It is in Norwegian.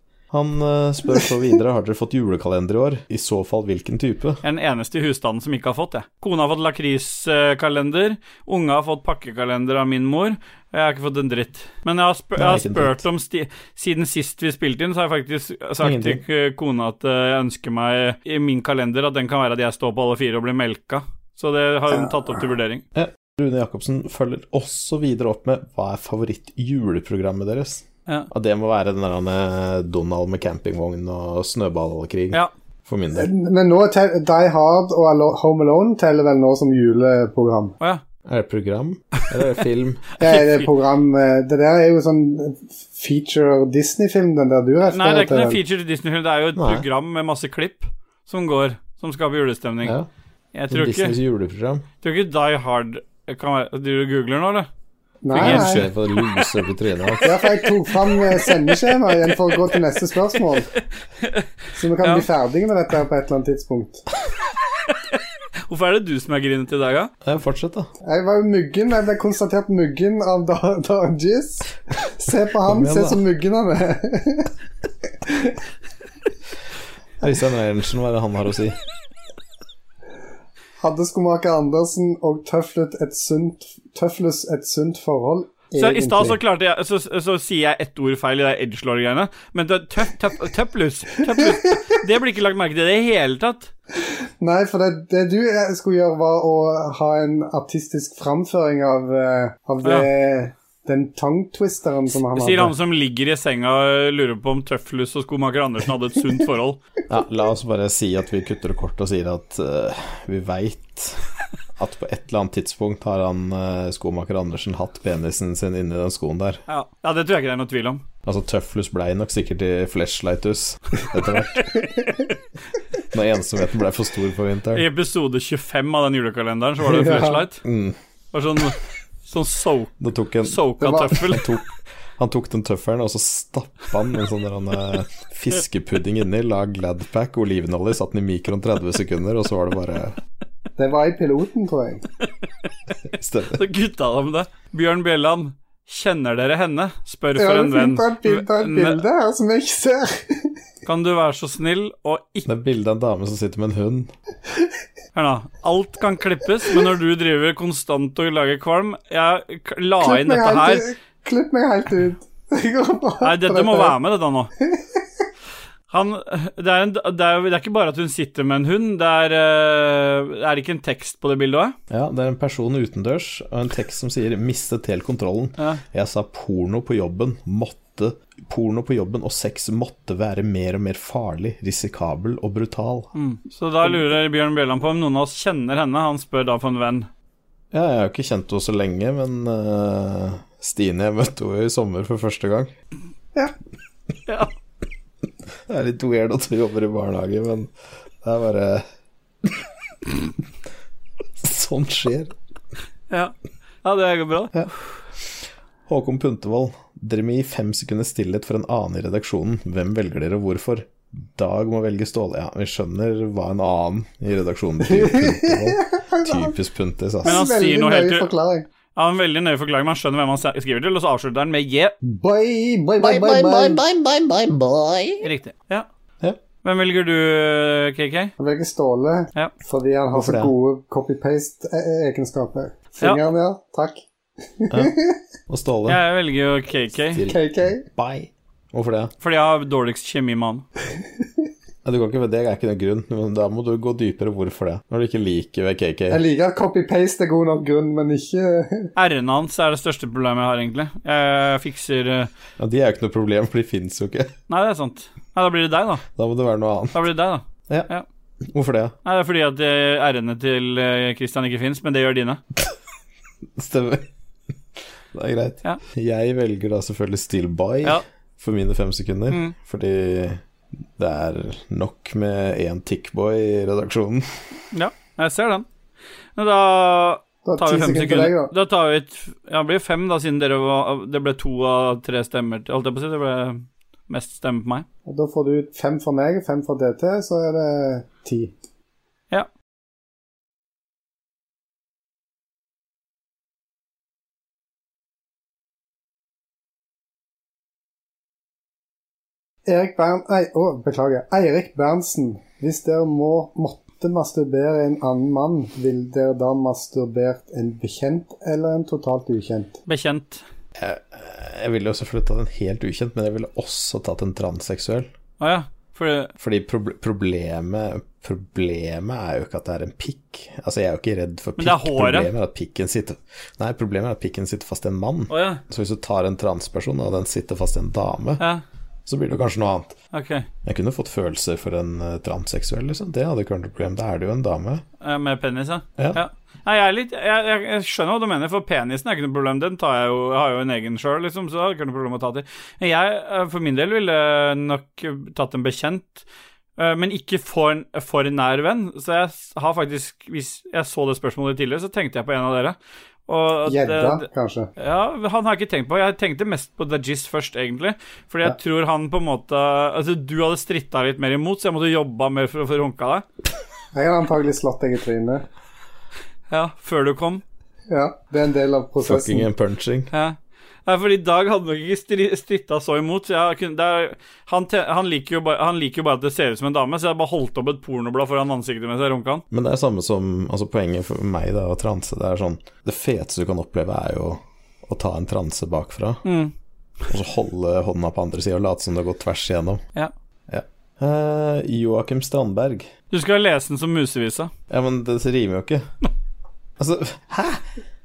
Han eh, spør så videre har dere fått julekalender i år. I så fall hvilken type? Jeg er den eneste i husstanden som ikke har fått det. Kona har fått lakriskalender, unga har fått pakkekalender av min mor, og jeg har ikke fått en dritt. Men jeg har, spør, jeg Nei, har ikke en spurt om sti Siden sist vi spilte inn, så har jeg faktisk sagt Ingenting. til k- kona at eh, jeg ønsker meg i min kalender at den kan være at jeg står på alle fire og blir melka. Så det har hun tatt opp til vurdering. Rune Jacobsen følger også videre opp med hva er favoritt-juleprogrammet deres? Ja. Og det må være den der han, eh, Donald med campingvogn og snøballkrig, Ja. for min del. Men nå tel- Die Hard og Alo- Home Alone teller vel nå som juleprogram? Å ja. Er det program? Eller er det film? Det er det program eh, Det der er jo sånn feature Disney-film, den der du refererer Nei, det er ikke til. noen feature Disney-film, det er jo et Nei. program med masse klipp som går, som skaper julestemning. Ja, Jeg tror ikke, Disneys juleprogram. tror ikke Die Hard kan være Du googler nå, eller? eh, Nei, Jeg nei. ser på det loser på trynet hans. Derfor jeg tok fram eh, sendeskjemaet igjen for å gå til neste spørsmål. Så vi kan Ja. bli ferdige med dette her på et eller annet tidspunkt. Hvorfor er det du som er grinete i dag, da? Nei, Fortsett, da. Jeg var jo muggen. Jeg ble konstatert muggen av Da- Don Giz. Se på Kom han, igjen, se da. så muggen han er. Øystein Reinertsen, hva er det han har å si? Hadde skomaker Andersen og Tøflet et sunt, Tøflus et sunt forhold? Så I stad så klarte jeg så, så, så sier jeg ett ord feil i det edgelord-greiene. Men det- tøff- tøff- tøflus tøflus, Det blir ikke lagt merke til i det hele tatt. Nei, for det, det du eh, skulle gjøre, var å ha en artistisk framføring av, eh, av det, den tongue-twisteren som han Sier han hadde. som ligger i senga og lurer på om Tøflus og skomaker Andersen hadde et sunt forhold. Ja, la oss bare si at vi kutter det kort og sier at eh, vi veit at på et eller annet tidspunkt har han eh, skomaker Andersen hatt penisen sin inni den skoen der. Ja, ja det tror jeg ikke det er noe tvil om. Altså, Tøflus blei nok sikkert i fleshlightus etter hvert. Når ensomheten blei for stor for I vinteren. episode 25 av den julekalenderen så var det en Ja. flashlight. Mm. Og sånn, sånn so Da tok en soka Det var- tøffel. Han tok, han tok den tøffelen, og så stappa han en sånn der han, eh, fiskepudding inni, la Gladpack, olivenolje, satt den i mikroen 30 sekunder, og så var det bare Det var i piloten, tror jeg. stemmer. Så gutta dem det. Bjørn Bjelland, kjenner dere henne? Spør Jeg for har en venn. funnet et bilde av et bilde her som jeg ikke ser. Kan du være så snill å ikke Det er bilde av en dame som sitter med en hund. Hør nå. Alt kan klippes, men når du driver konstant og lager kvalm Jeg k- la Klipp inn meg, dette her. helt, ut- klipp meg helt ut. Jeg går bare Nei, på dette må her. være med, dette nå. Han, det, er en, det, er, jo- det er ikke bare at hun sitter med en hund. Det er, eh, er det ikke en tekst på det bildet òg? Ja, det er en person utendørs, og en tekst som sier 'mistet helt kontrollen'. Ja. Jeg sa 'porno på jobben måtte Porno på jobben og sex måtte være mer og mer farlig, risikabel og brutal. Så da lurer Bjørn Bjelland på om noen av oss kjenner henne. Han spør da for en venn. Ja, jeg har jo ikke kjent henne så lenge, men eh, Stine jeg møtte henne i sommer for første gang. Ja. Det er litt weird at du jobber i barnehage, men det er bare Sånt skjer. Ja, ja det går bra. Håkon Puntervold, dere må gi fem sekunder stillhet for en annen i redaksjonen. Hvem velger dere, og hvorfor? Dag må velge Ståle. Ja, vi skjønner hva en annen i redaksjonen betyr. Puntervold. Typisk Puntis, Men ass. han sier Veldig noe helt nøye u- forklaring. Ja, en veldig nøye forklaring, men han skjønner hvem han skriver til, og så avslutter han med J. Boy, boy, boy, boy, boy. Riktig. Ja. Ja. Hvem velger du, KK? Han velger Ståle Ja. fordi han har Hvorfor så det? gode copy-paste-egenskaper. Fingeren, ja. Takk. Og Ståle, Jeg velger jo KK, KK. bye. Hvorfor det? fordi jeg har dårligst kjemi med han. Nei, Du kan ikke, det er ikke noen grunn, men da må du gå dypere hvorfor det. Når du ikke liker VKK. Jeg liker at copy-paste er god nok grunn, men ikke R-en hans er det største problemet jeg har, egentlig. Jeg fikser eh, Ja, de er jo ikke noe problem, for de fins jo ikke. Nei, det er sant. Nei, da blir det deg, da. Da må det være noe annet. Da blir det deg, da. Hvorfor det? Nei, det er fordi at eh, R-ene til eh, Christian ikke fins, men det gjør dine. Stemmer. Det er greit. Ja. Jeg velger da selvfølgelig Steel Boy Ja. for mine fem sekunder, Mm. fordi det er nok med én Tickboy i redaksjonen. Jeg ser den. Men da Da tar vi fem til sekunder. deg, da. da tar vi et Ja, det blir fem, da, siden dere var Det ble to av tre stemmer til Holdt jeg på å si, det ble mest stemme på meg. Og da får du fem fra meg, fem fra DT, så er det ti. Erik Bern... Nei, å, beklager. Eirik Berntsen. Hvis dere må, måtte masturbere en annen mann, vil dere da masturbert en bekjent eller en totalt ukjent? Bekjent. Jeg ville jo selvfølgelig tatt en helt ukjent, men jeg ville også tatt en transseksuell. Å ja. For Fordi proble- problemet Problemet er jo ikke at det er en pikk. Altså, jeg er jo ikke redd for pikk. Men det er håret. Problemet er at pikken sitter Nei, problemet er at pikken sitter fast i en mann. Å ja. Så hvis du tar en transperson og den sitter fast i en dame, Ja. så blir det kanskje noe annet. Ok. Jeg kunne fått følelser for en eh, transseksuell, liksom. Det hadde ikke vært noe problem. Da er det jo en dame. Eh, Med penis, ja. Ja. ja. Nei, jeg er litt jeg, jeg, jeg skjønner hva du mener, for penisen er ikke noe problem. Den tar jeg jo Jeg har jo en egen sjøl, liksom, så det er ikke noe problem å ta til. Men Jeg, eh, for min del, ville nok tatt en bekjent. eh, Men ikke for, en- for en nær venn. Så jeg s- har faktisk Hvis jeg så det spørsmålet tidligere, så tenkte jeg på en av dere. Og at, eh, Gjedda, kanskje. ja, han har jeg ikke tenkt på. Jeg tenkte mest på Dajis først, egentlig. Fordi jeg tror han på en måte Altså, du hadde stritta litt mer imot, så jeg måtte jobba mer for å få runka deg. Jeg har antagelig slått deg i trynet. Ja, før du kom. Ja, det er en del av prosessen. Fucking and punching. Ja. Nei, fordi Dag hadde nok ikke stri- stritta så imot. Så jeg kunne, det er, han, te- han, liker jo bare, han liker jo bare at det ser ut som en dame, så jeg bare holdt opp et pornoblad foran ansiktet mens jeg runka han. Men det er samme som altså Poenget for meg da å transe, det er sånn Det feteste du kan oppleve, er jo å ta en transe bakfra. Og så holde hånda på andre sida og late som det har gått tvers igjennom. Ja. Ja. Eh, Joakim Strandberg. Du skal lese den som musevisa. Ja, men det rimer jo ikke. Altså, hæ?!